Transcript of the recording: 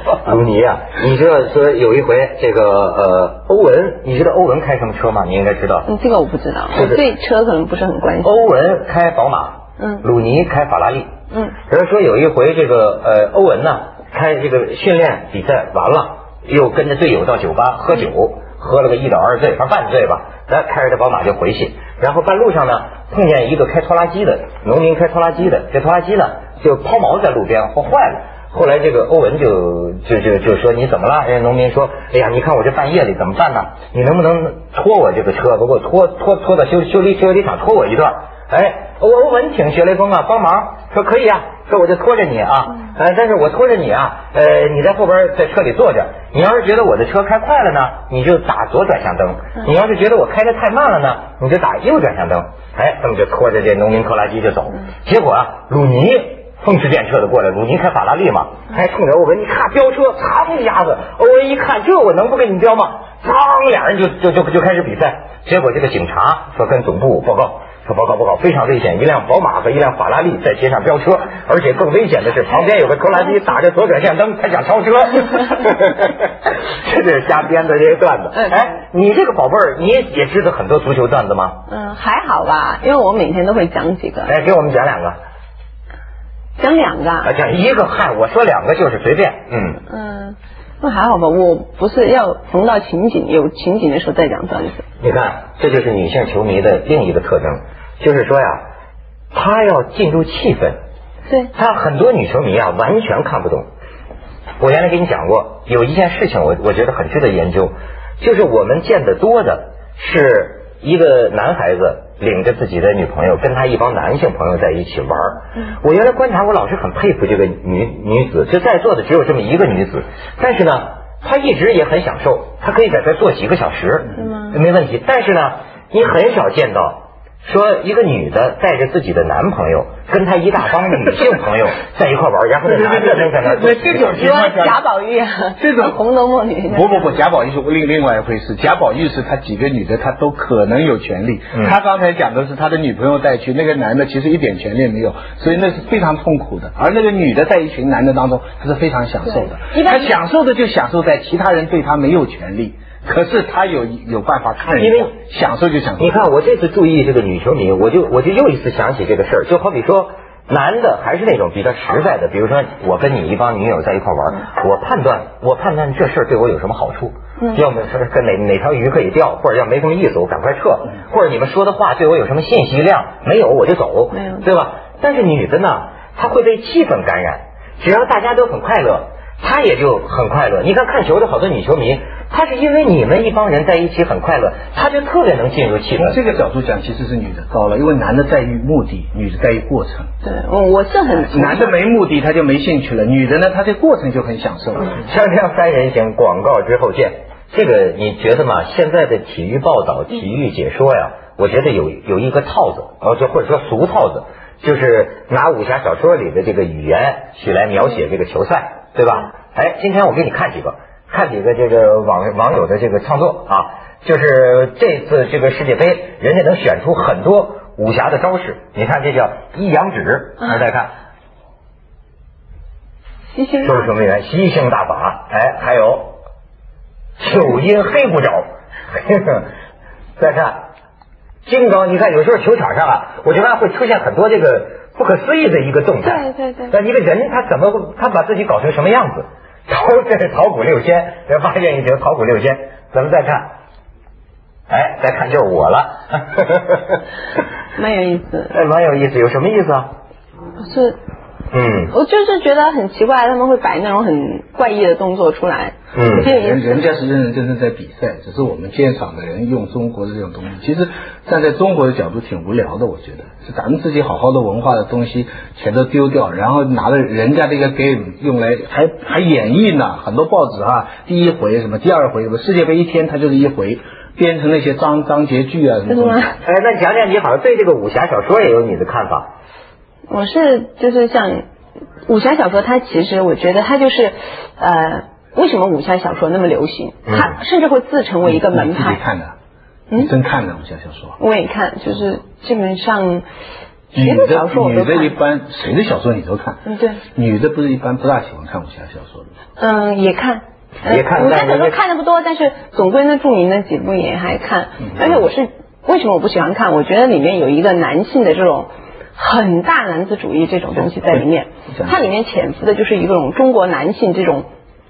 鲁尼啊，你知道说有一回这个呃欧文，你知道欧文开什么车吗？你应该知道。嗯，这个我不知道，就我是对车可能不是很关心。欧文开宝马，嗯鲁尼开法拉利。嗯，有人说有一回这个呃欧文呢开这个训练比赛完了，又跟着队友到酒吧喝酒，喝了个一倒二醉，反正半醉吧，然后开着他宝马就回去，然后半路上呢碰见一个开拖拉机的农民开拖拉机的，这拖拉机呢就抛锚在路边或坏了。后来这个欧文就就就就说你怎么了？人家农民说，哎呀，你看我这半夜里怎么办呢？你能不能拖我这个车？不给我拖拖拖到修修理修理厂拖我一段？哎，欧欧文请学雷锋啊帮忙，说可以啊，说我就拖着你啊，呃，但是我拖着你啊，呃，你在后边在车里坐着，你要是觉得我的车开快了呢，你就打左转向灯；你要是觉得我开的太慢了呢，你就打右转向灯。哎，他们就拖着这农民拖拉机就走，结果啊，鲁尼。风驰电掣的过来，鲁尼开法拉利嘛，哎还冲着欧文，你看飙车，嚓一下子，欧文一看这我能不跟你飙吗？当，俩人就就就就开始比赛，结果这个警察说跟总部报告。说报告报告，非常危险！一辆宝马和一辆法拉利在街上飙车，而且更危险的是，旁边有个拖拉机打着左转向灯，他想超车。这就是瞎编的这些段子。嗯哎，你这个宝贝儿，你也也知道很多足球段子吗？嗯，还好吧，因为我每天都会讲几个，哎，给我们讲两个。讲两个哎啊，啊。讲一个，嗨，我说两个就是随便。嗯。嗯，那还好吧，我不是要逢到情景有情景的时候再讲段子。你看，这就是女性球迷的另一个特征，就是说呀，她要进入气氛。对，她很多女球迷啊，完全看不懂。我原来给你讲过，有一件事情我我觉得很值得研究，就是我们见得多的是一个男孩子领着自己的女朋友，跟他一帮男性朋友在一起玩儿。我原来观察，我老是很佩服这个女女子，就在座的只有这么一个女子，但是呢，她一直也很享受，她可以在这儿坐几个小时，没问题。但是呢，你很少见到说一个女的带着自己的男朋友，跟她一大帮女性朋 友在一块玩，然后那男的正在那对对对对对比如说贾宝玉啊，这种红楼梦里面不不不，贾宝玉是另另外一回事。贾宝玉是他几个女的，他都可能有权利。嗯他刚才讲的是他的女朋友带去，那个男的其实一点权利也没有，所以那是非常痛苦的。而那个女的在一群男的当中，她是非常享受的。对一般她享受的就享受在其他人对她没有权利，可是她有有办法看人家，因为享受就享受。你看我这次注意这个女球迷，我就我就又一次想起这个事儿，就好比说。男的还是那种比较实在嗯的，比如说我跟你一帮女友在一块玩，我判断我判断这事儿对我有什么好处，嗯要么说跟哪哪条鱼可以钓，或者要没什么意思，我赶快撤，嗯或者你们说的话对我有什么信息量，没有我就走，没有对吧？但是女的呢，她会被气氛感染，只要大家都很快乐，她也就很快乐。你看看球的好多女球迷，她是因为你们一帮人在一起很快乐，她就特别能进入气从这氛。个角度讲，其实是女的高了，因为男的在于目的，女的在于过程。对，我我是很男的没目的，他就没兴趣了；女的呢，她这过程就很享受。锵锵三人行，广告之后见。这个你觉得嘛？现在的体育报道、体育解说呀，我觉得有有一个套子，哦，就或者说俗套子，就是拿武侠小说里的这个语言去来描写这个球赛，对吧？哎，今天我给你看几个，看几个这个网网友的这个创作啊，就是这次这个世界杯，人家能选出很多武侠的招式。你看这叫一阳指，大家看。吸星说是守门员吸星大法，哎，还有九阴黑不着。再看金刚，你看有时候球场上啊，我就发现会出现很多这个不可思议的一个动态。对对对但一个人他怎么会他把自己搞成什么样子？ 都这是考古六仙，人发现一条考古六仙。咱们再看，哎，再看就是我了。 蛮有意思，哎，蛮有意思，有什么意思啊？是嗯我就是觉得很奇怪，他们会摆那种很怪异的动作出来，嗯挺有意人思。人家是认认真真在比赛，只是我们鉴赏的人用中国的这种东西，其实站在中国的角度挺无聊的，我觉得是咱们自己好好的文化的东西全都丢掉，然后拿了人家这个 game 用来还还演绎呢，很多报纸哈，第一回什么，第二回什么，世界杯一天它就是一回，编成那些章章节剧啊什么真的东吗西。？哎，那讲讲你好像对这个武侠小说也有你的看法。我是就是像武侠小说，它其实我觉得它就是呃，为什么武侠小说那么流行？嗯它甚至会自成为一个门你自己派。看的，嗯你真看的武侠小说。我也看，就是基本上女谁的小说我女都的一看，般谁的小说你都看，嗯对女的不是一般不大喜欢看武侠小说的。嗯，也看。也看呃武但侠是小说人家看的不多，但是总归那著名的几部也还看。嗯而且我是为什么我不喜欢看？我觉得里面有一个男性的这种很大男子主义这种东西在里面对对，它里面潜伏的就是一种中国男性这种